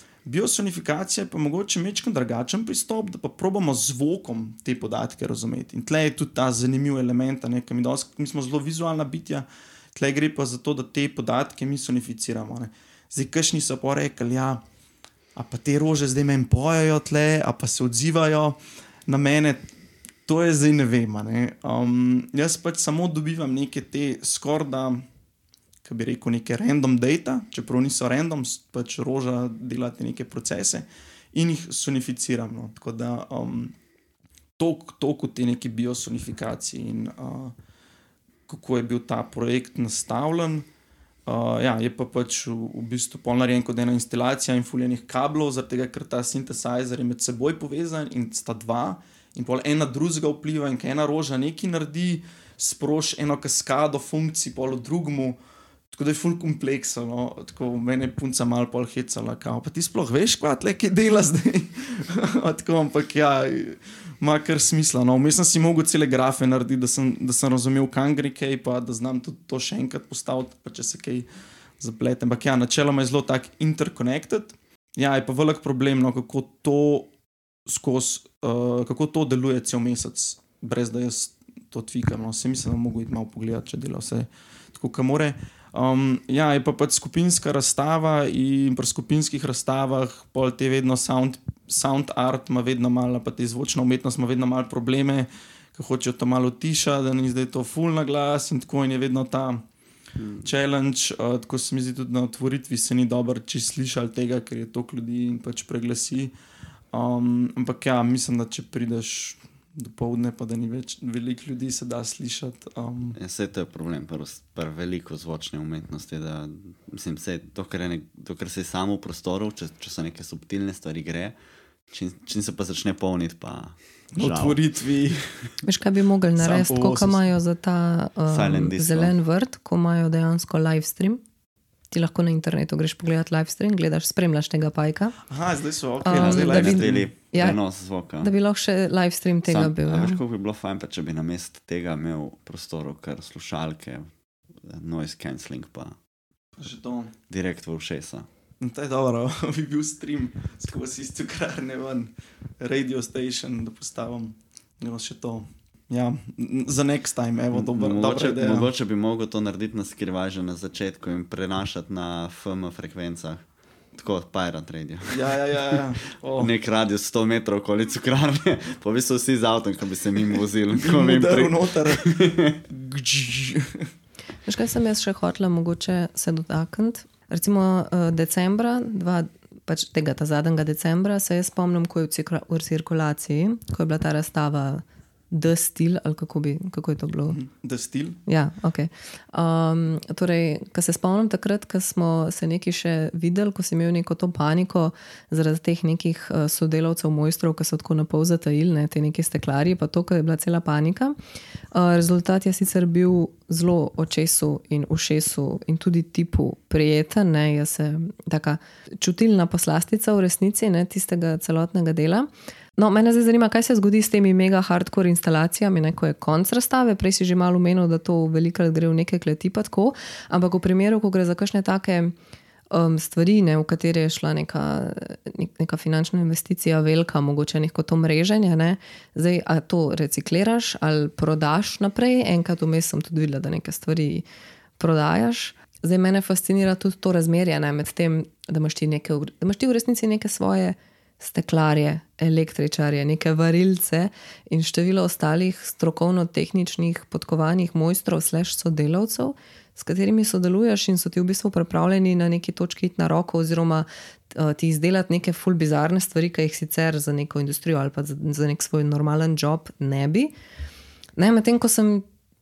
Biosonifikacija je pa mogoče nekaj drugačen pristop, da pa probamo z zvokom te podatke razumeti. In tle je tudi ta zanimiv element, ne, mi, dosti, mi smo zelo vizualna bitja, tle gre pa za to, da te podatke mi sonificiramo. Ne. Zdaj, kašni so pa rekli, ja, a pa te rože zdaj meni pojejo tle, a pa se odzivajo na mene. To je zdaj ne vem. Ne. Um, jaz pač samo dobivam neke te skorda ki bi rekel, neke random data, čeprav niso random, pač roža delati neke procese in jih sonificiramo. No. Tako da um, to kot te neke biosonifikacije in uh, kako je bil ta projekt nastavljen. Uh, ja, je pa pač v, v bistvu polnarejen kot ena instalacija in fuljenih kablov, zaradi tega, ker ta sintetizer je med seboj povezan in sta dva, in pol ena drugega vpliva, in ena roža nekaj naredi, sproši eno kaskado funkcij, pol v drugemu. Tako da je full kompleksno, no? tako meni je punca malo pol hecala, kao, pa ti sploh veš, kva tle, ki dela zdaj. tako, ampak ja, ima kar smisla. No? Vmes sem si mogel cele grafe narediti, da sem, da sem razumel, kam gre kaj, pa da znam tudi to še enkrat postaviti, pa če se kaj zaplete. Ampak ja, načeloma je zelo tak interconnected. Ja, je pa velik problem, no, kako to skozi, uh, kako to deluje cel mesec, brez da jaz to tvigam. No? Se mislim, da mogo iti malo pogledati, če dela vse tako, kam more. Um, ja, je pa pač skupinska razstava in pri skupinskih razstavah, pol te vedno sound, sound art, ima vedno malo, pa te zvočna umetnost ima vedno malo probleme, ki hočejo to malo tiša, da ni zdaj to full na glas in tako in je vedno ta hmm. challenge. Uh, tako se mi zdi tudi na otvoritvi, se ni dobro, če slišal tega, ker je toliko ljudi in pač preglasi. Um, ampak ja, mislim, da če prideš do povdne, pa da ni več veliko ljudi, se da slišati. Um. Ja, vse to je problem, prvo veliko zvočne umetnosti. Da, mislim, vse, to, kar ne, to, kar se samo v prostoru, če, če so neke subtilne stvari, gre, če, če se pa začne polniti. Pa... Otvoritvi. Veš, kaj bi mogli narediti, ko imajo za ta um, zelen vrt, ko imajo dejansko live stream. Ti lahko na internetu greš pogledat live stream, gledaš, spremljaš tega pajka. Aha, zdaj so ok, um, zdaj live stream. Ja, prenos zvoka. Da bi lahko še live stream tega Sam, bil. Ja. Veš, kako bi bilo fajn, če bi na mestu tega imel prostor, ker slušalke, noise cancelling pa. Že to. Direkt v ušesa. No, to je dobro, bi bil stream skozi isto krarne ven, radio station, da postavim. No, še to. Ja, za next time, evo, dobro. Mogoče, mogoče bi mogel to narediti na skrivaj že na začetku in prenašati na FM frekvencah. Tako, Pirate Radio. Ja, ja, ja. ja. Oh. Nek radio 100 metrov okoli cukrarne, pa bi se vsi z avtom, ki bi se jim vozili. Tako mi je noter. Veš, kaj sem jaz še hotela mogoče se dotakniti? Recimo uh, decembra, dva, pač tega zadnjega decembra, se jaz spomnim, ko je v cirkulaciji, ko je bila ta razstava The Steel, ali kako, bi, kako je to bilo? The Steel. Ja, okay. um, torej, ko se spomnim takrat, ko smo se nekaj še videli, ko si imel neko to paniko zaradi teh nekih uh, sodelavcev, mojstrov, ki so tako na pol zatajili, ne, te neke steklarje, pa to, ko je bila cela panika. Uh, rezultat je sicer bil zelo očesu in ušesu in tudi tipu prijeten, ne, jaz sem taka čutilna poslastica v resnici ne, tistega celotnega dela. No, mene zdaj zanima, kaj se zgodi s temi mega hardcore instalacijami, ne, ko je konc razstave. Prej si že malo omenil, da to velikokrat gre v neke kleti, pa tako. Ampak v primeru, ko gre za kakšne take um, stvari, ne, v katere je šla neka, neka finančna investicija, velika, mogoče neko to mreženje, ne, zdaj a to recikliraš ali prodaš naprej. Enkrat vmes sem tudi videla, da neke stvari prodajaš. Zdaj mene fascinira tudi to razmerje ne, med tem, da imaš ti, neke, da imaš ti v resnici neke svoje steklarje, električarje, neke varilce in število ostalih strokovno-tehničnih podkovanih mojstrov, slash sodelavcev, s katerimi sodeluješ in so ti v bistvu pripravljeni na neki točki iti na roko, oziroma uh, ti izdelati neke ful bizarne stvari, ki jih sicer za neko industrijo ali pa za, nek svoj normalen job ne bi. Ne, medtem ko sem.